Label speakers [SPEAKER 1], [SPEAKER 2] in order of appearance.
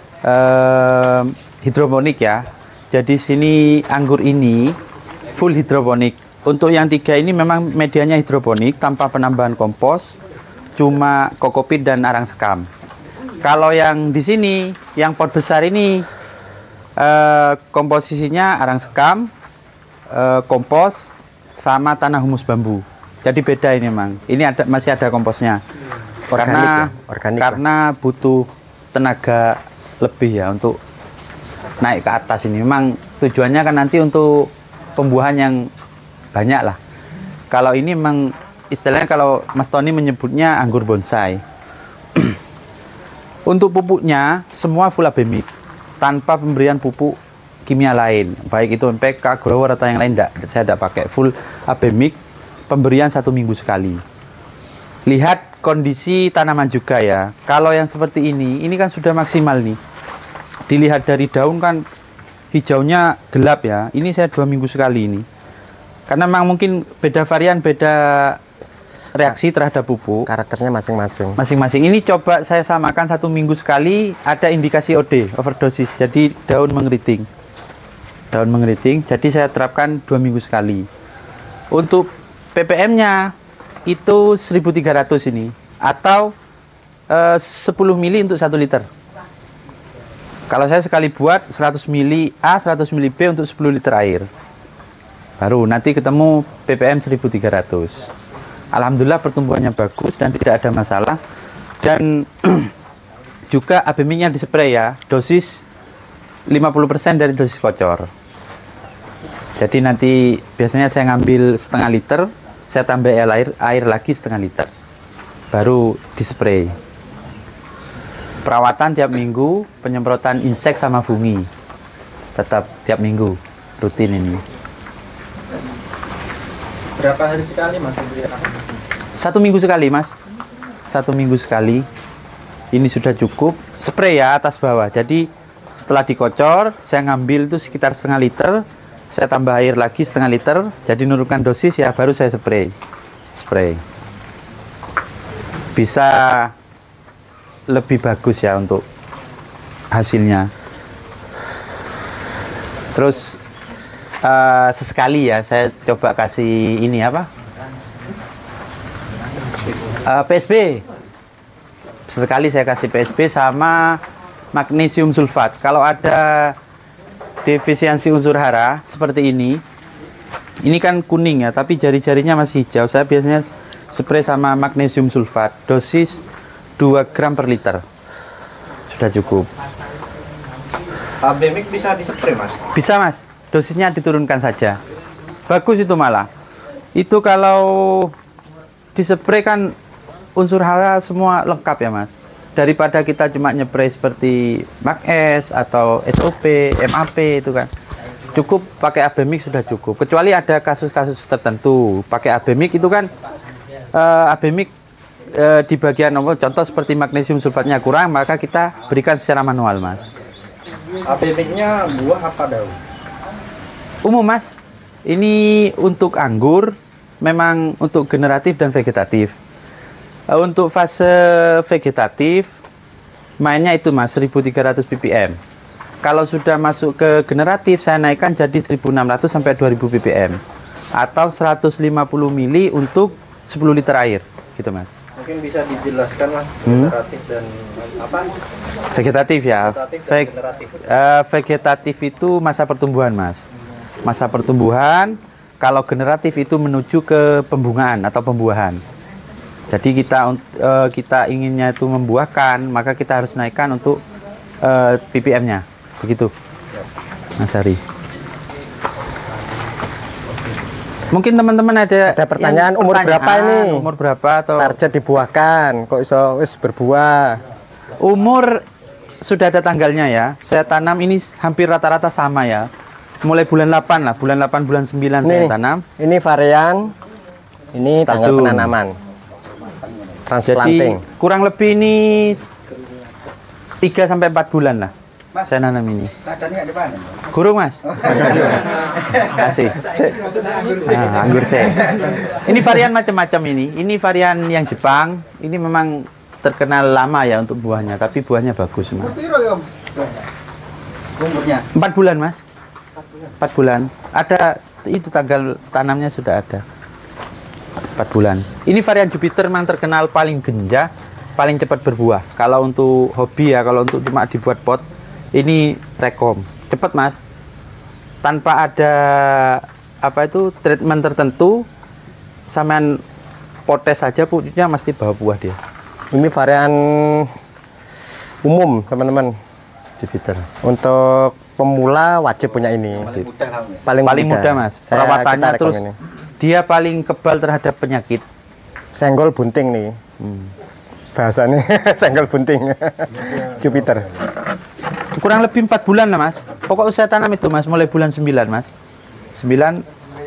[SPEAKER 1] uh, hidroponik ya. Jadi sini anggur ini full hidroponik. Untuk yang tiga ini memang medianya hidroponik tanpa penambahan kompos, cuma kokopit dan arang sekam. Kalau yang di sini, yang pot besar ini uh, komposisinya arang sekam, uh, kompos, sama tanah humus bambu. Jadi beda ini memang. Ini ada masih ada komposnya.
[SPEAKER 2] Organik
[SPEAKER 1] karena
[SPEAKER 2] ya? Organik
[SPEAKER 1] karena butuh tenaga lebih ya untuk naik ke atas ini. Memang tujuannya kan nanti untuk pembuahan yang banyak lah. Kalau ini memang istilahnya kalau Mas Tony menyebutnya anggur bonsai. untuk pupuknya semua full abemik tanpa pemberian pupuk kimia lain, baik itu MPK, grower atau yang lain enggak. Saya tidak pakai full abemik pemberian satu minggu sekali. Lihat kondisi tanaman juga ya. Kalau yang seperti ini, ini kan sudah maksimal nih. Dilihat dari daun kan hijaunya gelap ya. Ini saya dua minggu sekali ini. Karena memang mungkin beda varian, beda reaksi terhadap pupuk
[SPEAKER 2] Karakternya masing-masing.
[SPEAKER 1] masing-masing. Ini coba saya samakan satu minggu sekali ada indikasi OD overdosis. Jadi daun mengeriting, daun mengeriting. Jadi saya terapkan dua minggu sekali. Untuk ppm-nya itu 1.300 ini atau eh, 10 mili untuk 1 liter. Kalau saya sekali buat 100 mili A, 100 mili B untuk 10 liter air. Baru nanti ketemu ppm 1.300. Alhamdulillah pertumbuhannya bagus dan tidak ada masalah. Dan juga abemiknya dispray ya, dosis 50% dari dosis kocor. Jadi nanti biasanya saya ngambil setengah liter, saya tambah air, air lagi setengah liter. Baru dispray. Perawatan tiap minggu, penyemprotan insek sama fungi. Tetap tiap minggu, rutin ini.
[SPEAKER 3] Berapa hari sekali mas
[SPEAKER 1] Satu minggu sekali, Mas. Satu minggu sekali. Ini sudah cukup. Spray ya atas bawah. Jadi setelah dikocor, saya ngambil itu sekitar setengah liter. Saya tambah air lagi setengah liter. Jadi nurunkan dosis ya baru saya spray. Spray. Bisa lebih bagus ya untuk hasilnya. Terus eh, sesekali ya saya coba kasih ini apa? Eh, PSB. Sesekali saya kasih PSB sama magnesium sulfat. Kalau ada defisiensi unsur hara seperti ini, ini kan kuning ya, tapi jari-jarinya masih hijau. Saya biasanya spray sama magnesium sulfat, dosis 2 gram per liter. Sudah cukup.
[SPEAKER 3] Abemik bisa dispray mas
[SPEAKER 1] Bisa mas, dosisnya diturunkan saja. Bagus itu malah. Itu kalau dispray kan unsur hara semua lengkap ya mas. Daripada kita cuma nyepray seperti MAC-S atau SOP, MAP itu kan. Cukup pakai Abemik sudah cukup. Kecuali ada kasus-kasus tertentu. Pakai Abemik itu kan eh, Abemik eh, di bagian nomor contoh seperti magnesium sulfatnya kurang maka kita berikan secara manual mas.
[SPEAKER 3] Abemiknya buah apa daun?
[SPEAKER 1] umum mas ini untuk anggur memang untuk generatif dan vegetatif untuk fase vegetatif mainnya itu mas 1300 ppm kalau sudah masuk ke generatif saya naikkan jadi 1600 sampai 2000 ppm atau 150 mili untuk 10 liter air. Gitu mas.
[SPEAKER 3] Mungkin bisa dijelaskan mas
[SPEAKER 1] Hmm.
[SPEAKER 3] generatif dan apa?
[SPEAKER 1] vegetatif ya.
[SPEAKER 3] Vegetatif dan
[SPEAKER 1] Veg- eh, vegetatif itu masa pertumbuhan mas. Masa pertumbuhan kalau generatif itu menuju ke pembungaan atau pembuahan jadi kita eh, kita inginnya itu membuahkan maka kita harus naikkan untuk eh, ppm-nya begitu mas Hari mungkin teman-teman ada
[SPEAKER 2] Ada pertanyaan, umur berapa
[SPEAKER 1] pertanyaan,
[SPEAKER 2] ini?
[SPEAKER 1] umur berapa atau
[SPEAKER 2] Target dibuahkan, kok iso wis berbuah.
[SPEAKER 1] Umur sudah ada tanggalnya ya. Saya tanam ini hampir rata-rata sama ya. Mulai bulan 8 lah, bulan 8 bulan 9 saya
[SPEAKER 2] Nih,
[SPEAKER 1] tanam.
[SPEAKER 2] ini varian, ini tanggal
[SPEAKER 1] Satu.
[SPEAKER 2] penanaman. Transplanting.
[SPEAKER 1] Jadi kurang lebih ini 3 sampai 4 bulan lah. saya nanam ini.
[SPEAKER 3] Di mana?
[SPEAKER 1] Gurung mas? Kasih. Nah, anggur saya. Ini varian macam-macam ini. Ini varian yang Jepang. Ini memang terkenal lama ya untuk buahnya, tapi buahnya bagus mas.
[SPEAKER 3] Ya? Umurnya.
[SPEAKER 1] Empat bulan mas. Empat bulan. Ada itu tanggal tanamnya sudah ada. Empat bulan. Ini varian Jupiter memang terkenal paling genjah, paling cepat berbuah. Kalau untuk hobi ya, kalau untuk cuma dibuat pot, ini rekom. Cepat mas. Tanpa ada apa itu treatment tertentu, sampean potes saja punya mesti bawa buah dia.
[SPEAKER 2] Ini varian umum, teman-teman.
[SPEAKER 1] Jupiter.
[SPEAKER 2] Untuk pemula wajib punya ini.
[SPEAKER 3] Mudah lah. ya.
[SPEAKER 2] Paling,
[SPEAKER 1] Paling mudah, mas.
[SPEAKER 2] Saya
[SPEAKER 1] Perawatannya terus
[SPEAKER 2] ini.
[SPEAKER 1] Dia paling kebal terhadap penyakit.
[SPEAKER 2] senggol bunting nih.
[SPEAKER 1] Hmm.
[SPEAKER 2] Bahasanya senggol bunting. Jupiter.
[SPEAKER 1] Kurang lebih empat bulan lah mas. Pokok usia tanam itu mas, mulai bulan 9 mas. 9,